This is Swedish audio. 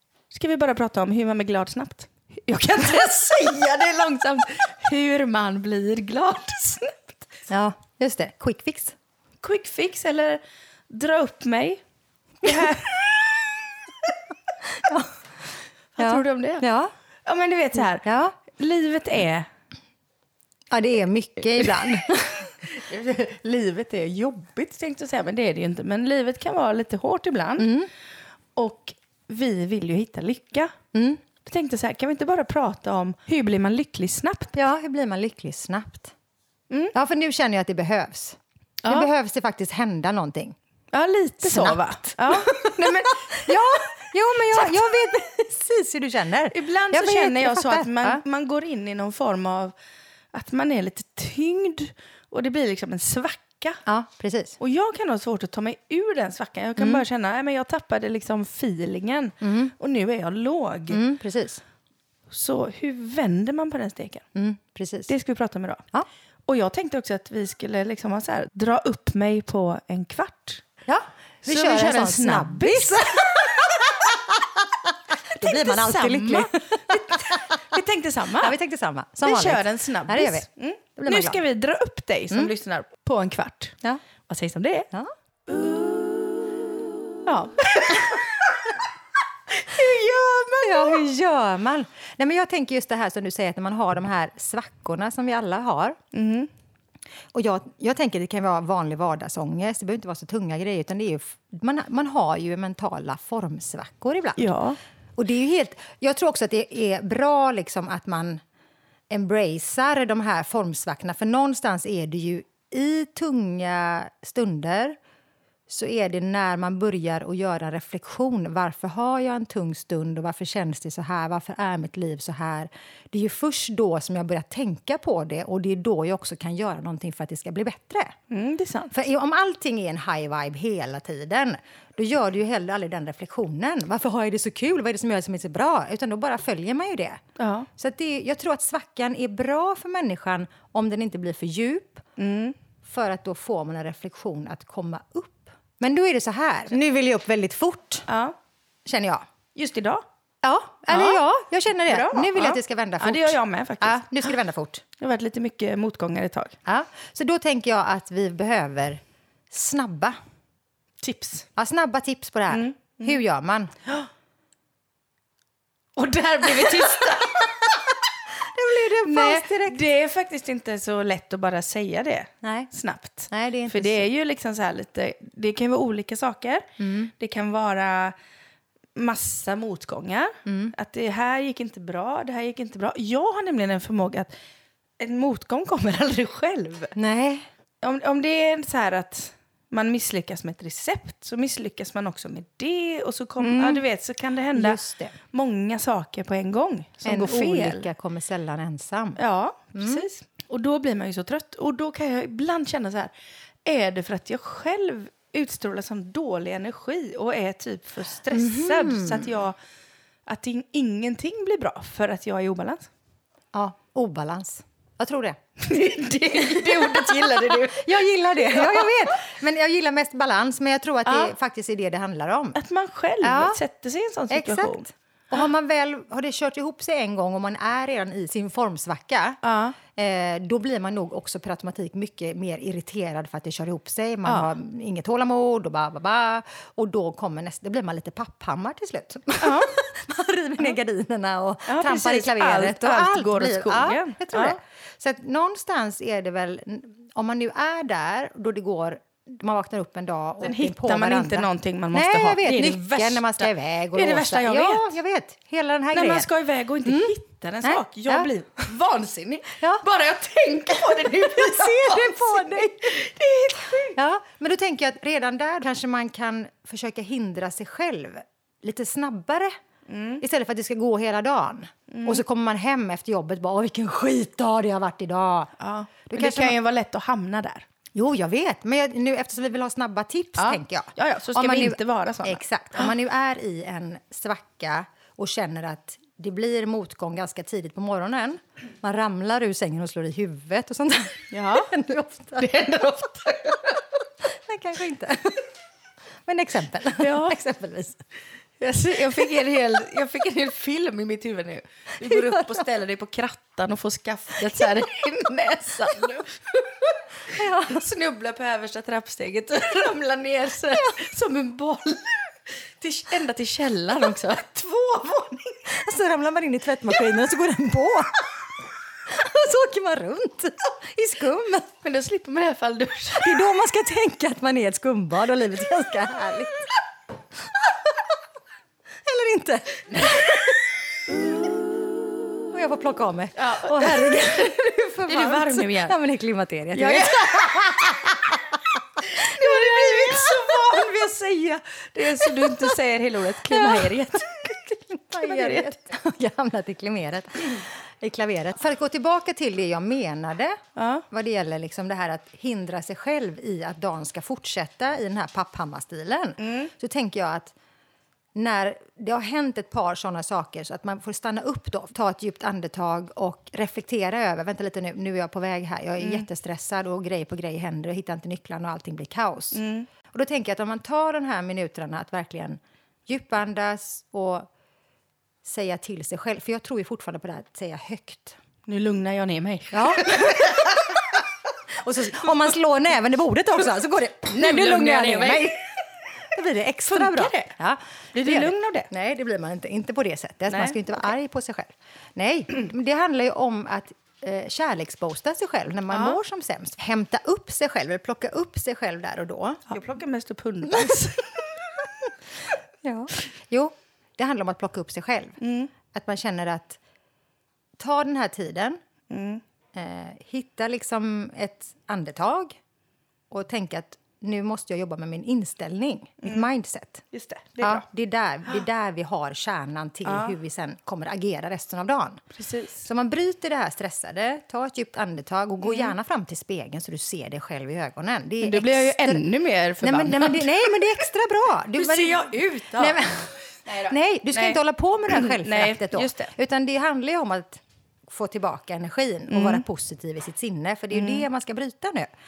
ska vi bara prata om hur man blir glad snabbt. Jag kan inte säga det långsamt. Hur man blir glad snabbt. Ja, just det. Quick fix. Quick fix eller dra upp mig. Det här. Vad Ja. tror du om det? Ja. Ja, men du vet så här. Ja. Livet är... ja, det är mycket ibland. livet är jobbigt tänkte jag säga, men det är det ju inte. Men livet kan vara lite hårt ibland. Och vi vill ju hitta lycka. Mm. Jag tänkte så här, kan vi inte bara prata om hur blir man lycklig snabbt? Ja, hur blir man lycklig snabbt? Ja, för nu känner jag att det behövs. Mm. Ja. Nu behövs det faktiskt hända någonting. Ja, lite så va? Snabbt. Ja. Nej, men, Ja, jo, men jag, jag vet precis hur du känner. ibland Jag så vet, känner jag, så fattar. att man, Ja. man går in i någon form av att man är lite tyngd och det blir liksom en svacka. Ja, precis. Och jag kan ha svårt att ta mig ur den svackan. Mm. Jag kan bara känna, nej men jag tappade liksom feelingen och nu är jag låg. Mm, precis. Så hur vänder man på den steken? Mm, precis. Det ska vi prata om idag. Ja. Och jag tänkte också att vi skulle liksom ha så här, dra upp mig på en kvart. Ja, Så vi kör en snabbis. Då blir man alltid Samma. lycklig. Vi tänkte samma. Ja, vi tänkte samma. Som vi vanligt. kör en snabbis. Ja, det gör vi. Mm. Då blir Nu man ska glad. vi dra upp dig som lyssnar på en kvart. Ja. Mm. Vad sägs om det? Ja. Ja. Hur gör man? Ja, hur gör man? Nej, men jag tänker just det här som du säger, att när man har de här svackorna som vi alla har. Mm. Och jag, jag tänker det kan vara vanlig vardagsångest, det behöver inte vara så tunga grejer. Utan det är ju, f- man, man har ju mentala formsvackor ibland. Ja. Och det är ju helt, jag tror också att det är bra liksom att man embracear de här formsvackorna. För någonstans är det ju i tunga stunder så är det när man börjar att göra en reflektion. Varför har jag en tung stund och varför känns det så här? Varför är mitt liv så här? Det är ju först då som jag börjar tänka på det och det är då jag också kan göra någonting för att det ska bli bättre. Mm, det är sant. För om allting är en high vibe hela tiden, då gör du ju heller aldrig den reflektionen. Varför har jag det så kul? Vad är det som gör det som är så bra? Utan då bara följer man ju det. Ja. Så att det, jag tror att svackan är bra för människan om den inte blir för djup. Mm. För att då får man en reflektion att komma upp. Men då är det så här, nu vill jag upp väldigt fort, ja. känner jag. Just idag. Ja, eller Ja. ja, jag känner det. Bra. Nu vill jag Ja. att det ska vända Ja, fort. det gör jag med faktiskt. Ja, nu ska det vända fort. Det har varit lite mycket motgångar ett tag. Ja. Så då tänker jag att vi behöver snabba Tips. Ja, snabba tips på det här. Hur gör man? Och där blev vi tysta. Det blev Nej, det är faktiskt inte så lätt att bara säga det Nej. snabbt. Nej, det är inte För det är ju liksom så här lite, det kan ju vara olika saker. Mm. Det kan vara massa motgångar. Mm. Att det här gick inte bra, det här gick inte bra. Jag har nämligen en förmåga att en motgång kommer aldrig själv. Nej. Om, om det är så här att man misslyckas med ett recept så misslyckas man också med det. Och så kommer, ja, du vet, så kan det hända Mm. Just det. många saker på en gång som en går fel. olycka kommer sällan ensam. Ja, Mm. precis. Och då blir man ju så trött. Och då kan jag ibland känna så här, är det för att jag själv utstrålar som dålig energi och är typ för stressad Mhm. så att jag att in, ingenting blir bra för att jag är i obalans? Ja, obalans. Jag tror det. det, det ordet gillade du. Jag gillar det. Ja, jag vet. Men jag gillar mest balans, men jag tror att det faktiskt är det det handlar om. Att man själv Ja. sätter sig i en sån situation. Exakt. Och har man väl har det kört ihop sig en gång och man är redan i sin formsvacka Ja. eh, då blir man nog också per automatik mycket mer irriterad för att det kör ihop sig. Man har inget tålamod och ba, ba, ba. Och då kommer nästa, då blir man lite papphammar till slut. man river ner gardinerna och Ja, trampar i precis. Allt- klaveret. och allt går åt blir- Ja, skogen. jag tror Ja. det. Så att någonstans är det väl, om man nu är där då det går man vaknar upp en dag och Sen det är på hittar man varandra. inte någonting man måste Nej, ha. jag vet. Det är det Nyckeln värsta. när man ska iväg. Och Det är det låsa. värsta jag ja, vet. jag vet. Hela den här När grejen. man ska iväg och inte hittar en Mm. Nej. sak. Jag Ja. blir vansinnig. Ja. Bara jag tänker på det nu blir jag ser det på vansinnig. Det är helt sjukt. Ja, men då tänker jag att redan där kanske man kan försöka hindra sig själv lite snabbare. Mm. Istället för att det ska gå hela dagen. Och så kommer man hem efter jobbet och bara, "Åh, vilken skitdag det har varit idag. Ja, Då men det kanske kan man- ju vara lätt att hamna där. Jo, jag vet. Men jag, nu, eftersom vi vill ha snabba tips, Ja. tänker jag. Ja, ja, så ska Om man vi inte vara såna. Exakt. Om man nu är i en svacka och känner att det blir motgång ganska tidigt på morgonen. Man ramlar ur sängen och slår i huvudet och sånt där. Ja. Det händer ofta. Det händer ofta. Nej, kanske inte. Men exempel. Ja. Exempelvis. Jag, ser- jag, fick en hel, jag fick en hel film i mitt huvud nu. Du går upp och ställer dig på krattan och får skaftet så här i näsan. Ja. Snubblar på översta trappsteget och ramlar ner så här, som en boll. Till, ända till källaren också. Två våningar! Och så ramlar man in i tvättmaskinen och så går den på. Och så åker man runt i skum. Men då slipper man i alla fall duscha. Det är då man ska tänka att man är ett skumbad och livet är ganska härligt. Eller inte. Och jag får plocka av mig. Ja. Åh herregud, det är för Är du varm nu igen? Ja men det är klimakteriet. Jag jag vet. vet. Nu har du blivit så van vid att säga det är så du inte säger hela ordet klimakteriet. Klaveret. Jag har hamnat i klaveret. I klaveret. För att gå tillbaka till det jag menade Ja. vad det gäller liksom det här att hindra sig själv i att dagen ska fortsätta i den här papphammarstilen så tänker jag att när det har hänt ett par såna saker så att man får stanna upp då, ta ett djupt andetag och reflektera över, vänta lite nu, nu är jag på väg här, jag är jättestressad och grej på grej händer och hittar inte nycklarna och allting blir kaos. Och då tänker jag att om man tar de här minuterna att verkligen djupandas och säga till sig själv, för jag tror ju fortfarande på det här att säga högt. Nu lugnar jag ner mig. Ja. Och så, om man slår näven i bordet också så går det... Nej, nu lugnar jag ner mig. Då blir det extra Funkar bra. det? Ja. Blir du gör lugn av det? Nej, det blir man inte. Inte på det sättet. Man Nej, ska ju inte vara arg på sig själv. Nej, men det handlar ju om att eh, kärleksboosta sig själv när man mår som sämst. Hämta upp sig själv, eller plocka upp sig själv där och då. Jag plockar mest upp hundbajs. Ja. Jo, det handlar om att plocka upp sig själv. Mm. Att man känner att ta den här tiden, Mm. eh, hitta liksom ett andetag och tänka att nu måste jag jobba med min inställning, mitt mindset. Just Mm. det, det är Ja, bra. det, är där, det är där vi har kärnan till hur vi sen kommer att agera resten av dagen. Precis. Mm. Så man bryter det här stressade, tar ett djupt andetag och gå gärna fram till spegeln så du ser dig själv i ögonen. Det är Då blir jag ju extra- ännu mer Nej förbannad. men, nej, men det, nej, men det är extra bra. Du, Hur men- ser jag ut då? Nej, men, Nej då. nej, du ska Nej. inte hålla på med det här Nej, självföraktet då. just det. Utan det handlar ju om att få tillbaka energin och Mm. vara positiv i sitt sinne. För det är ju det man ska bryta nu.